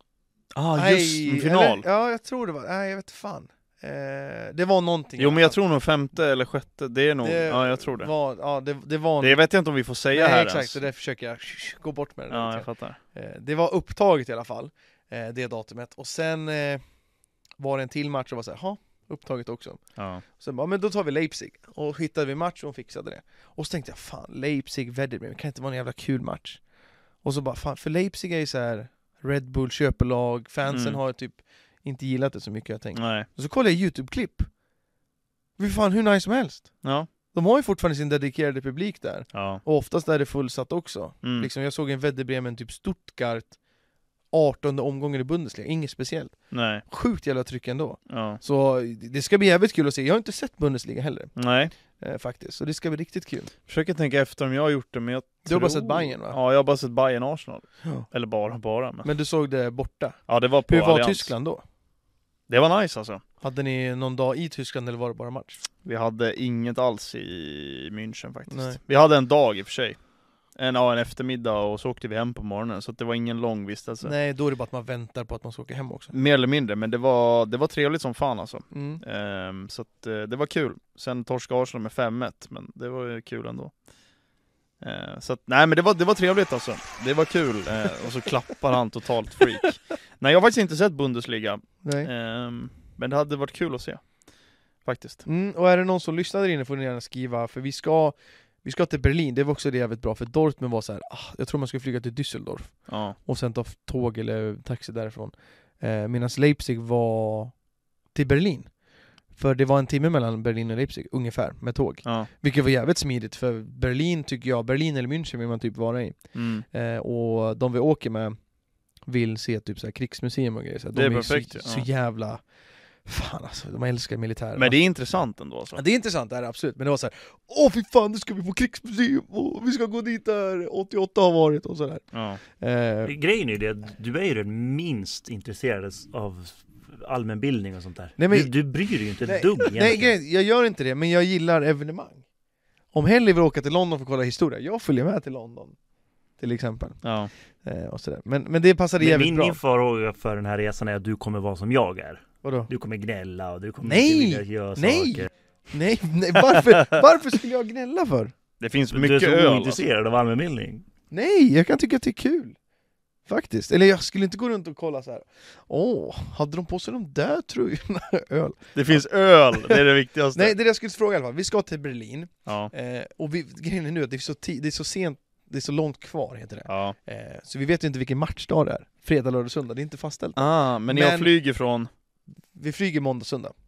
Ah, Nej, just en final! Eller, ja, jag tror det var, nej jag vet fan. Eh, det var någonting. Jo men jag tror nog femte eller sjätte, det är nog, Det ja jag tror det. Var, ja, det, det var... Det vet jag inte om vi får säga nej, här exakt, ens. och det försöker jag gå bort med det. där Ja, lite jag fattar. Eh, Det var upptaget i alla fall, eh, det datumet. Och sen eh, var det en till match och var så här, "Ha, upptaget också. Ja. Sen bara, men då tar vi Leipzig. Och hittade vi match och hon fixade det. Och så tänkte jag, fan Leipzig, Wedderbrem, det kan inte vara en jävla kul match. Och så bara, fan, för Leipzig är ju så här Red Bull köpelag, fansen Mm. har ju typ inte gillat det så mycket jag tänker. Nej. Och så kollade jag YouTube-klipp. Hur fan hur nice som helst. Ja. De har ju fortfarande sin dedikerade publik där. Ja. Och oftast är det fullsatt också. Mm. Liksom, jag såg en Wedderbremen typ Stuttgart 18 omgången i Bundesliga, inget speciellt. Nej. Sjukt jävla tryck ändå. Ja. Så det ska bli jävligt kul att se. Jag har inte sett Bundesliga heller Nej. eh, faktiskt, så det ska bli riktigt kul. Försöker tänka efter om jag har gjort det, men jag Du har bara tror- sett Bayern, va? Ja, jag har bara sett Bayern Arsenal. Ja. Eller bara, bara. Men... Men du såg det borta. Ja, det var på Hur var Allians. Tyskland då? Det var nice alltså. Hade ni någon dag i Tyskland eller var det bara match? Vi hade inget alls i München faktiskt. Nej. Vi hade en dag i och för sig. En, ja, en eftermiddag och så åkte vi hem på morgonen, så att det var ingen lång vistelse. Nej, då är det bara att man väntar på att man ska åka hem också. Typ. Mer eller mindre, men det var, det var trevligt som fan alltså. Mm. Ehm, så att, eh, det var kul. Sen torskade Arsenal med 5-1, men det var ju kul ändå. Eh, så att, nej men det var, det var trevligt alltså. Det var kul. Eh, och så klappar han totalt freak. nej jag har faktiskt inte sett Bundesliga, Nej. Ehm, men det hade varit kul att se. Faktiskt. Mm, och är det någon som lyssnar där inne får ni gärna skriva, för vi ska, vi ska till Berlin, det var också det jävligt bra, för Dortmund var så här, ah, jag tror man ska flyga till Düsseldorf. Ja. och sen ta f- tåg eller taxi därifrån. Eh, Medan Leipzig var till Berlin. För det var en timme mellan Berlin och Leipzig, ungefär, med tåg. ja. Vilket var jävligt smidigt, för Berlin tycker jag, Berlin eller München vill man typ vara i. Mm. Eh, och de vi åker med vill se typ så här krigsmuseum och grejer. Så här, Det de är perfekt, ju ja. så, så jävla... Fan alltså, de älskar militärer. Men det är intressant ändå alltså. Ja, det är intressant det här, absolut, men det var så här, Åh fy fan, nu ska vi på krigsmuseum och vi ska gå dit där 88 har varit och sådär. Ja. Eh, Grejen är ju det, att du är ju den minst intresserad av allmänbildning och sånt där. Nej, men- du, du bryr dig ju inte Nej, ett dugg Nej, egentligen. grejen, jag gör inte det, men jag gillar evenemang. Om Helly vill åka till London för att kolla historia, jag följer med till London. Till exempel. Ja. Eh, och sådär. Men, men det passade Men jävligt min, bra. min farhåga för den här resan är att du kommer vara som jag är. Vadå? Du kommer gnälla och du kommer Nej! inte vilja göra Nej! saker. Nej, nej varför, varför skulle jag gnälla för? Det finns Du är mycket så öl. Alltså. ointresserad av allmänbildning. Nej, jag kan tycka att det är kul. Faktiskt. Eller jag skulle inte gå runt och kolla så här. Åh, hade de på sig de där tröjorna? Öl. Det finns öl, det är det viktigaste. Nej, det är det jag skulle fråga i alla fall. Vi ska till Berlin. Ja. Eh, och vi, grejen är nu att det är, så ti- det är så sent, det är så långt kvar heter det. ja. Eh, så vi vet ju inte vilken matchdag det är. Fredag, lördag, söndag. Det är inte fastställt. Ah, men, jag Men- flyger från... Vi flyger måndag, söndag.